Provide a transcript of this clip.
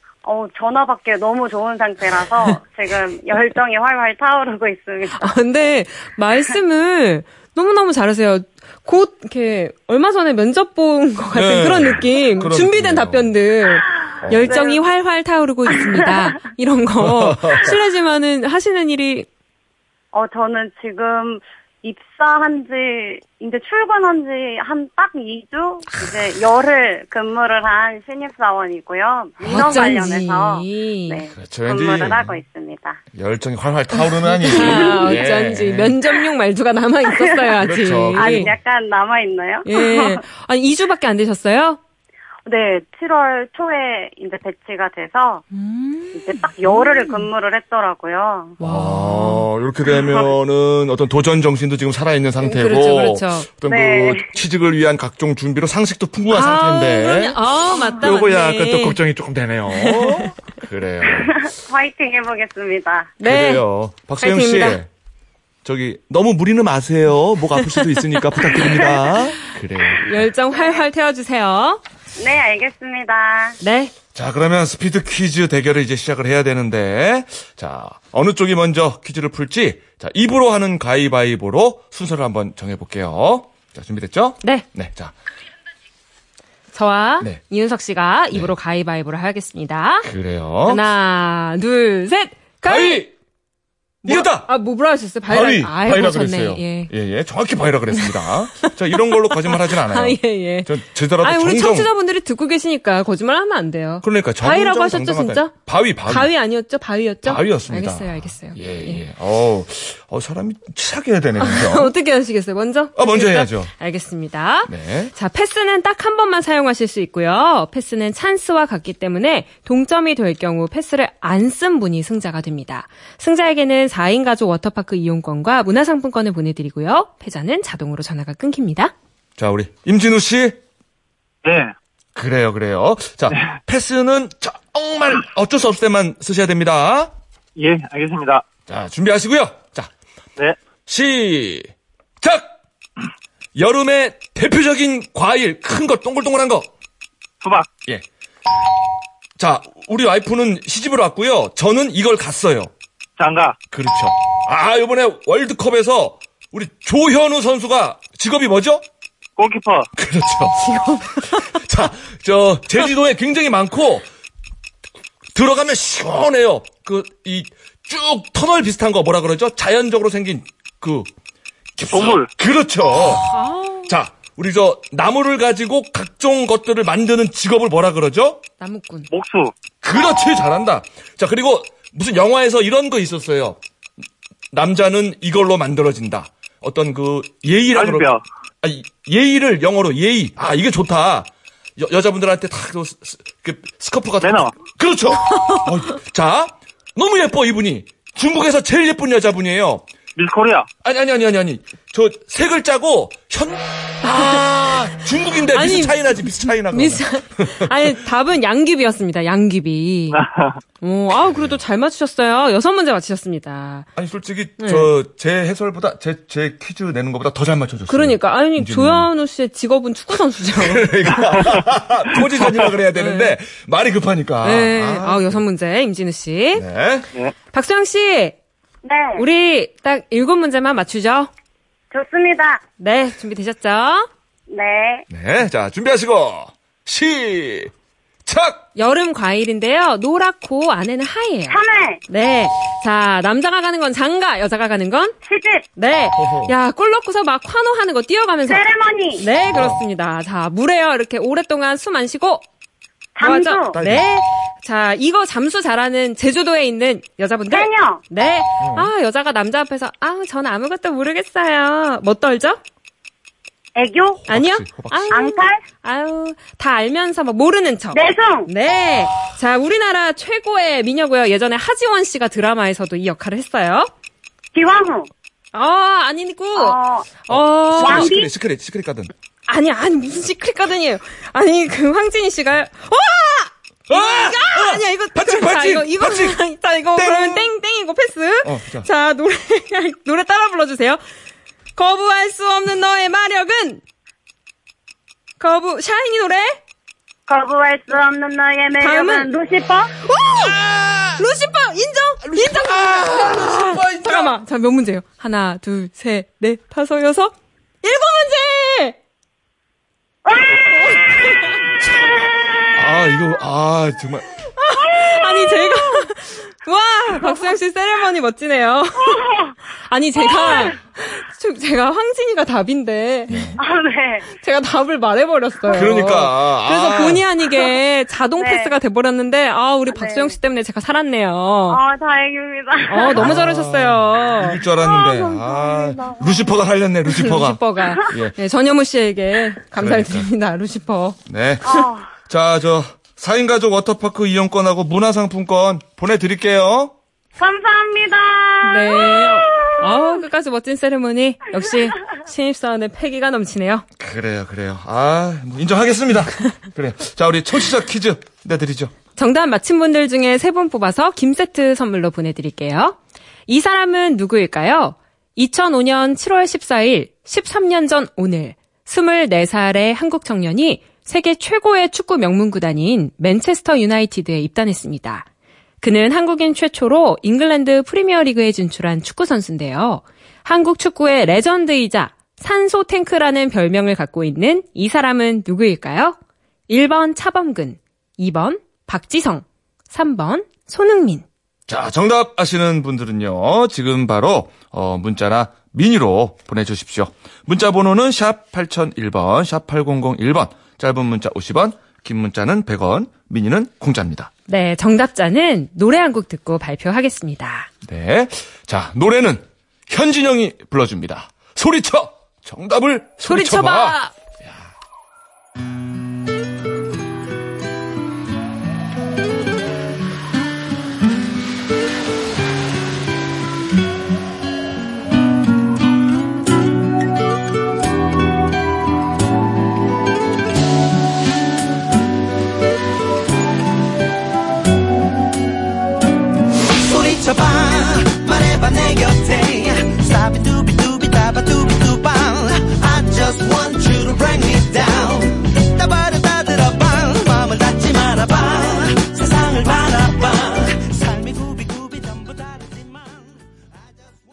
어, 전화 받기 너무 좋은 상태라서, 지금 열정이 활활 타오르고 있습니다. 아, 근데 말씀을 너무너무 잘하세요. 곧 이렇게 얼마 전에 면접 본 것 같은 네. 그런 느낌. 그런 준비된 느낌이에요. 어. 답변들. 네. 열정이 활활 타오르고 있습니다. 이런 거. 실례지만은 하시는 일이 어, 저는 지금 입사한 지, 이제 출근한 지 한 딱 2주? 이제 열흘 근무를 한 신입사원이고요. 민원 어쩐지. 관련해서, 네, 그렇죠. 왠지 근무를 하고 있습니다. 열정이 활활 타오르나니. 아, 예. 어쩐지 면접용 말투가 남아 있었어요 아직. 그렇죠. 아, 약간 남아있나요? 예. 아니 2주밖에 안 되셨어요? 네, 7월 초에 이제 배치가 돼서 음. 이제 딱 열흘을 근무를 했더라고요. 와. 아, 이렇게 되면은 어떤 도전 정신도 지금 살아있는 상태고. 그렇죠, 그렇죠. 어떤 네. 그 취직을 위한 각종 준비로 아, 상식도 풍부한 아, 그러네. 상태인데. 아, 맞다. 요거 맞네. 약간 또 걱정이 조금 되네요. 그래요. 화이팅 해보겠습니다. 네. 그래요. 박소영 씨. 파이팅입니다. 저기 너무 무리는 마세요. 목 아플 수도 있으니까 부탁드립니다. 그래요. 열정 활활 태워주세요. 네, 알겠습니다. 네. 자, 그러면 스피드 퀴즈 대결을 이제 시작을 해야 되는데, 자, 어느 쪽이 먼저 퀴즈를 풀지, 자, 입으로 하는 가위바위보로 순서를 한번 정해볼게요. 자, 준비됐죠? 네. 네, 자, 저와 네. 어? 이윤석 씨가 입으로 가위바위보를 하겠습니다. 그래요. 하나, 둘, 셋. 가위! 이겼다! 아, 뭐 뭐라 하셨어요? 바이라, 바위! 아이고, 바위라 좋네. 그랬어요. 예. 예, 예. 정확히 바위라 그랬습니다. 자, 이런 걸로 거짓말 하진 않아요. 아, 예, 예. 전 제대로 아니, 우리 정정. 청취자분들이 듣고 계시니까 거짓말 하면 안 돼요. 그러니까 정정 바위라고 하셨죠, 정당하다. 진짜? 바위, 바위. 바위 아니었죠? 바위였죠? 바위였습니다. 알겠어요, 알겠어요. 예, 예. 어우, 어, 사람이 치사하게 해야 되네, 그죠? 어떻게 하시겠어요? 먼저? 그러니까? 아, 먼저 알겠어요? 해야죠. 알겠습니다. 네. 자, 패스는 딱 한 번만 사용하실 수 있고요. 패스는 찬스와 같기 때문에 동점이 될 경우 패스를 안 쓴 분이 승자가 됩니다. 승자에게는 4인 가족 워터파크 이용권과 문화상품권을 보내드리고요. 패자는 자동으로 전화가 끊깁니다. 자, 우리 임진우 씨. 네. 그래요, 그래요. 자, 패스는 정말 어쩔 수 없을 때만 쓰셔야 됩니다. 예, 알겠습니다. 자, 준비하시고요. 자, 네. 시작! 여름의 대표적인 과일, 큰 거, 동글동글한 거. 수박. 예. 자, 우리 와이프는 시집을 왔고요. 저는 이걸 갔어요. 장가. 그렇죠. 아, 요번에 월드컵에서 우리 조현우 선수가 직업이 뭐죠? 골키퍼. 그렇죠. 자, 저 제주도에 굉장히 많고 들어가면 시원해요. 그 이 쭉 터널 비슷한 거 뭐라 그러죠? 자연적으로 생긴 그 보물. 그렇죠. 자, 우리 저 나무를 가지고 각종 것들을 만드는 직업을 뭐라 그러죠? 나무꾼. 목수. 그렇지 잘한다. 자, 그리고 무슨 영화에서 이런 거 있었어요. 남자는 이걸로 만들어진다. 어떤 그 예의라고 갈비뼈. 그러- 아, 이- 예의를 영어로 예의. 아, 이게 좋다. 여, 자분들한테다 그, 스- 스- 그 스커프 같은 매너. 그렇죠. 어, 자, 너무 예뻐 이분이. 중국에서 제일 예쁜 여자분이에요. 미스코리아. 아니 아니 아니 아니 아니. 저 세 글자고 현 아, 중국인데 아니, 미스 차이나지 미스 차이나. 그러면. 미스. 아니, 답은 양귀비였습니다. 양귀비. 오, 아우, 그래도 잘 맞추셨어요. 여섯 문제 맞추셨습니다. 아니 솔직히 네. 저 제 해설보다 제 제 퀴즈 내는 것보다 더 잘 맞춰줬어요. 그러니까. 아니, 이제는. 조현우 씨의 직업은 축구선수죠. 그러니까 포지션이라 그래야 되는데 말이 급하니까. 네. 아, 아우, 여섯 문제. 임진우 씨. 네. 박수영 씨, 네. 우리 딱 일곱 문제만 맞추죠? 좋습니다. 네, 준비되셨죠? 네. 네. 자 준비하시고 시작. 여름 과일인데요. 노랗고 안에는 하얘요. 참외, 네. 자, 남자가 가는 건 장가, 여자가 가는 건? 시집, 네. 야, 꿀 넣고서 막 환호 하는 거 뛰어가면서. 세레머니, 네, 그렇습니다. 자, 물에요. 이렇게 오랫동안 숨 안 쉬고. 뭐 잠수, 뭐하죠? 네. 자, 이거 잠수 잘하는 제주도에 있는 여자분들. 세녀, 네. 어. 아, 여자가 남자 앞에서, 아, 전 아무것도 모르겠어요. 뭐 떨죠? 애교, 아니요? 호박씨. 아유, 앙탈, 아유, 다 알면서 막 모르는 척. 내숭, 네. 자, 우리나라 최고의 미녀고요. 예전에 하지원 씨가 드라마에서도 이 역할을 했어요. 기왕후, 아, 아니고. 어, 어, 왕비? 시크릿 시크릿 시크릿 가든. 아니, 아니, 무슨 시크릿 가든이에요. 아니, 그 황진희 씨가, 아! 와! 아! 아니야, 이거. 반칙, 자, 반칙, 이거, 이거. 반칙! 자, 이거 땡! 그러면 땡, 땡이고 패스. 어, 자. 자. 노래, 노래 따라 불러주세요. 거부할 수 없는 너의 마력은? 거부, 샤이니 노래? 거부할 수 없는 너의 다음은? 매력은 루시퍼, 아, 루시퍼 아, 인정 인정 잠깐만 자 몇 문제요 하나 둘셋넷 다섯 여섯 일곱 문제 아 이거 아 정말 아니 제가 와 박수영 씨 세레머니 멋지네요 아니 제가 저- 제가 황진이가 답인데 아, 네. 제가 답을 말해버렸어요 그러니까. 그래서 아. 본의 아니게 자동 네. 패스가 돼버렸는데 아 우리 박수영 씨 때문에 제가 살았네요 어 어, 다행입니다. 너무 잘하셨어요 이길 줄 알았는데. 아, 루시퍼가 살렸네 아. 루시퍼가. 그 루시퍼가 예. 예, 전현무 씨에게 감사를 그러니까. 드립니다. 루시퍼. 네. 어, 자 저 4인 가족 워터파크 이용권하고 문화상품권 보내드릴게요. 감사합니다. 네. 아 끝까지 멋진 세레모니 역시 신입사원의 패기가 넘치네요. 그래요, 그래요. 아, 뭐 인정하겠습니다. 그래요. 자, 우리 청취자 퀴즈 내드리죠. 정답 맞힌 분들 중에 세 분 뽑아서 김세트 선물로 보내드릴게요. 이 사람은 누구일까요? 2005년 7월 14일, 13년 전 오늘, 24살의 한국 청년이 세계 최고의 축구 명문 구단인 맨체스터 유나이티드에 입단했습니다. 그는 한국인 최초로 잉글랜드 프리미어리그에 진출한 축구 선수인데요. 한국 축구의 레전드이자 산소 탱크라는 별명을 갖고 있는 이 사람은 누구일까요? 1번 차범근, 2번 박지성, 3번 손흥민. 자, 정답 아시는 분들은요. 지금 바로 어, 문자나 미니로 보내 주십시오. 문자 번호는 샵 8001번, 샵 8001번. 짧은 문자 50원, 긴 문자는 100원, 미니는 공짜입니다. 네, 정답자는 노래 한 곡 듣고 발표하겠습니다. 네. 자, 노래는 현진영이 불러줍니다. 소리쳐! 정답을 소리쳐봐! 소리쳐봐! 소리쳐봐 말해봐 내 곁에 사비두비두비 다바두비두바 I just want you to bring me down 따바를 다 들어봐 마음을 닫지 말아봐 세상을 바라봐 삶이 구비구비 전부 다르지만